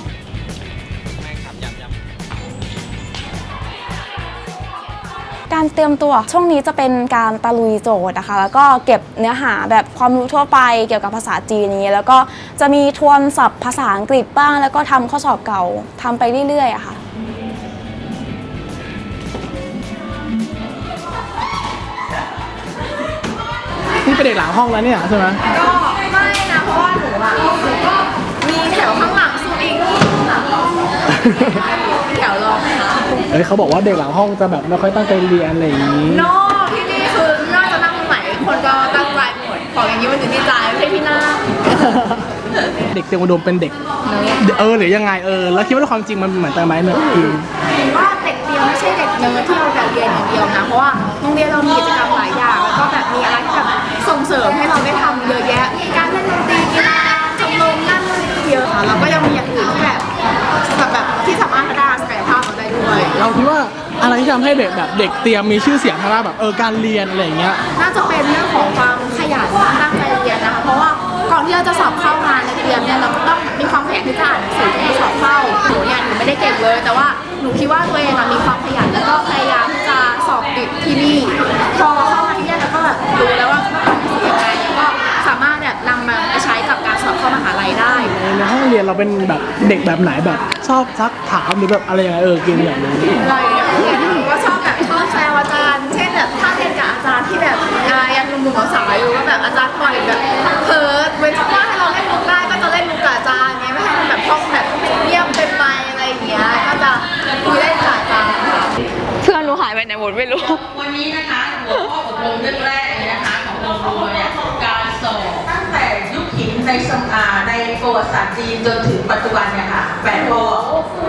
ารเตรียมตัวช่วงนี้จะเป็นการตะลุยโจทย์นะคะ แล้วก็เก็บเนื้อหาแบบความรู้ทั่วไปเกี่ยวกับภาษาจีนนี้ แล้วก็จะมีทวนศัพท์ภาษาอังกฤษบ้าง แล้วก็ทำข้อสอบเก่าทำไปเรื่อยๆอะค่ะนี่เป็นเด็กหลังห้องแล้วเนี่ยใช่ไหมก็ไม่นะเพราะว่าหนูอะหนูก็มีแถวข้างหลังสุดอีกแถวรองค่ะ เอ้ยเขาบอกว่าเด็กหลังห้องจะแบบไม่ค่อยตั้งใจเรียนอะไรอย่างนี้ นอกที่นี่คือน่าจะนั่งตรงไหนคนก็ตั้งใจหมดของอย่างนี้มันอยู่ที่ใจไม่ใช่ที่หน้าเด็กเตรียมอุดมเป็นเด็ก เออหรือยังไงเออแล้วคิดว่าความจริงมันเหมือนกันไหมเนี่ยอืม เห็นว่าเด็กเตรียมไม่ใช่เด็กเนิร์ดที่เอาแต่เรียนอย่างเดียวนะเพราะว่าโรงเรียนเรามีกิจกรรมหลายอย่างแล้วก็แบบมีอะไรที่แบบส่งเสริมให้เราได้ทำเยอะแยะมีการเล่นดนตรีกีฬาชมรมนั่นนี่เยอะค่ะแล้วก็ยังมี เราคิดว่าอะไรที่ทำให้เด็กแบบเด็กเตรียมมีชื่อเสียงทางด้านแบบเออการเรียนอะไรอย่างเงี้ย น่าจะเป็นเรื่องของความขยันตั้งใจเรียนนะคะ เพราะว่าก่อนที่เราจะสอบเข้างานในเรียนเนี่ยเราก็ต้องมีความขยันที่จะอ่านหนังสือถึงจะสอบเข้าหนูเนี่ยหนูไม่ได้เก่งเลย แต่ว่าหนูคิดว่าตัวเองอะมีความขยันแล้วก็พยายามที่จะสอบติดที่นี่พอเข้ามาที่เนี่ยเราก็แบบรู้แล้วว่า ในห้องเรียนเราเป็นแบบเด็กแบบไหนแบบชอบซักถามหรือแบบอะไรยังไงเออกินอย่างนี้อะไรอย่างเงี้ยหนูก็ชอบแบบชอบแซวอาจารย์ เช่นแบบถ้าเรียนกับอาจารย์ที่แบบอ่ายังหนุ่มๆสาวๆอยู่ก็แบบอาจารย์ปล่อยแบบเพิร์ดเว้นช่องว่างให้เราเล่นมุกได้ก็จะเล่นมุกกับอาจารย์ไงไม่ให้มันแบบห้องแบบเงียบเป็นไปอะไรอย่างเงี้ยก็จะคุยเล่นกับอาจารย์ค่ะเพื่อนหนูหายไปไหนหมดไม่รู้ วันนี้นะคะหัวข้ออบรมเรื่องแรกเลยนะคะของโรงเรียนเนี่ยการสอบตั้งแต่ยุค ในสมอาในประวัติศาสตร์จีนจนถึงปัจจุบันเนี่ยค่ะแปดข้อ